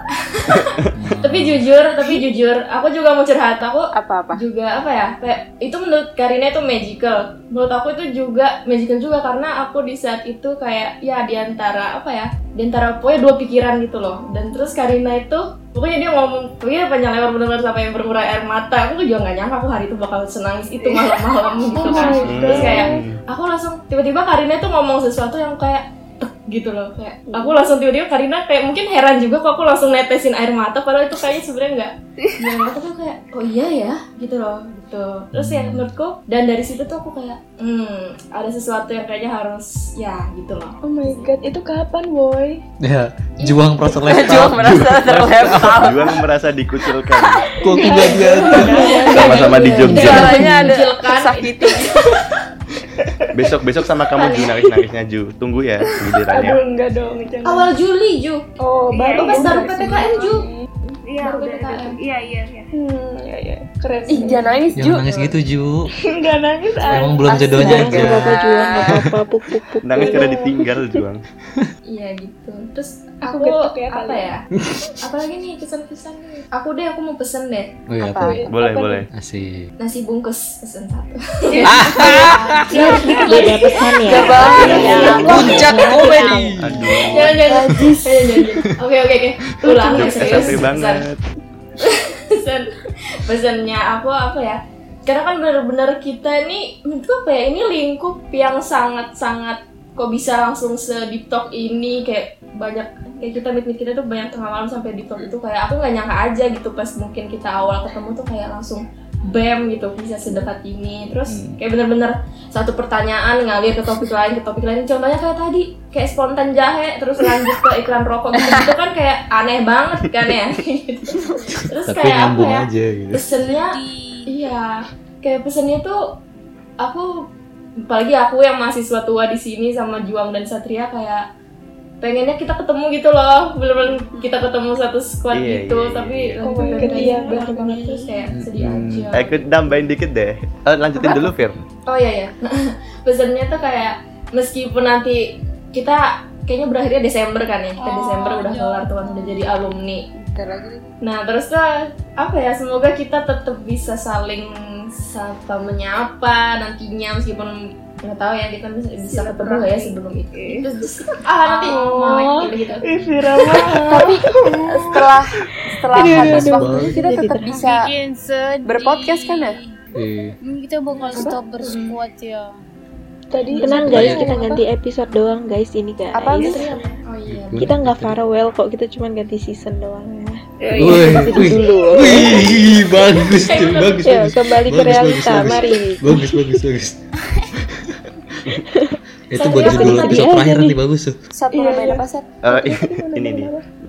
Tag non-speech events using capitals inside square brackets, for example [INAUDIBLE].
tapi jujur, tapi jujur, aku juga mau curhat. Aku Apa-apa? juga apa ya kayak itu menurut Karina itu magical menurut aku itu juga magical juga karena aku di saat itu kayak ya diantara apa ya diantara pokoknya dua pikiran gitu loh dan terus Karina itu pokoknya dia ngomong pokoknya panjang lebar benar-benar sampai yang bermurai air mata aku juga nggak nyangka aku hari itu bakal senangis itu malam-malam Oh gitu kan Hmm. terus kayak aku langsung tiba-tiba Karina tuh ngomong sesuatu yang kayak "Tek," gitu loh kayak aku langsung tiba-tiba Karina kayak mungkin heran juga kok aku langsung netesin air mata padahal itu kayaknya sebenarnya nggak air mata tuh kayak oh iya ya gitu loh gitu terus ya menurutku dan dari situ tuh aku kayak hmm ada sesuatu yang kayaknya harus ya gitu loh Oh my god, itu kapan boy? Ya, juang merasa lifestyle. Juang merasa terlempar. Juang merasa dikucilkan. [LAUGHS] Kok aku gak diantar? Iya, Sama-sama di Jogja. Suaranya ada Dikucilkan. sakiti. Besok besok sama kamu Ju nangis nangisnya Ju. Tunggu ya Aduh gilirannya. enggak dong, jangan. Iya. awal Juli Ju Oh, baru Lu pas ya, baru PPKM Ju Iya, Baru udah, PPKM. udah. Iya, iya, iya. Hmm, ya ya, keren. Ih, jangan nangis, Ju. Jangan nangis gitu, Ju. Enggak nangis ah. Emang belum jodohnya Jangan aja. gak apa-apa juga, gak apa-apa, puk puk puk. Nangis karena ditinggal Juang. iya gitu terus Aku aku, getok ya apa kali. ya apalagi nih pesan-pesan nih aku deh aku mau pesen deh Oh iya, Apa? apa? Boleh boleh. Asik. nasi bungkus pesen satu Beda pesan ya. Iya, Puncak komedi. Aduh. jangan jangan jangan jangan oke oke oke ulang Jok serius SMP Iya, banget. pesan pesannya aku apa ya karena kan bener-bener kita ini itu apa ya ini lingkup yang sangat-sangat kok bisa langsung se deep talk ini kayak banyak kayak kita meet meet kita tuh banyak tengah malam sampai deep talk itu kayak aku nggak nyangka aja gitu pas mungkin kita awal ketemu tuh kayak langsung bam gitu bisa sedekat ini terus Hmm. kayak bener-bener satu pertanyaan ngalir ke topik lain ke topik lain contohnya kayak tadi kayak spontan jahe terus lanjut ke iklan rokok gitu, gitu kan kayak aneh banget kan ya [LAUGHS] gitu. terus Tapi kayak apa nyambung ya aja gitu. pesennya iya kayak pesennya tuh aku apalagi aku yang mahasiswa tua di sini sama Juang dan Satria kayak pengennya kita ketemu gitu loh belum kita ketemu satu squad Iya, gitu iya, iya, tapi iya. Oh lebih my God, baik iya, aja. bener banget. terus kayak sedih aja Eh, aku nambahin dikit deh. Eh, lanjutin dulu Fir. Oh iya [LAUGHS] ya. Pesannya tuh kayak meskipun nanti kita kayaknya berakhirnya Desember kan ya. Oh, Kita Desember udah iya. keluar tuh kan, udah jadi alumni. Nah, terus tuh apa ya? Semoga kita tetap bisa saling sapa menyapa nantinya meskipun nggak tahu ya kita bisa, bisa ketemu nggak ya sebelum itu. Iya. Terus ah nanti Oh. mau gitu. Ih, Vira mah. Tapi setelah setelah iya, habis waktu itu kita tetap bisa berpodcast kan ya? Eh, Hmm, kita bakal stop bersquat ya. Tadi Tenang guys, kita ganti episode doang guys ini guys. Apa Miss? Oh iya. Kita nggak farewell kok, kita cuma ganti season doang ya. Wih, Jadi wih, dulu. wih, bagus, Ju. bagus, Yuk, gitu. bagus. Iya, kembali ke Bagus, realita, bagus, bagus. mari. Bagus, bagus, [LAUGHS] bagus. Itu buat Satria, judul Satria episode aja terakhir nih. nanti bagus tuh. Satu Iya, nama iya. apa Sat? Eh, [LAUGHS] ini nih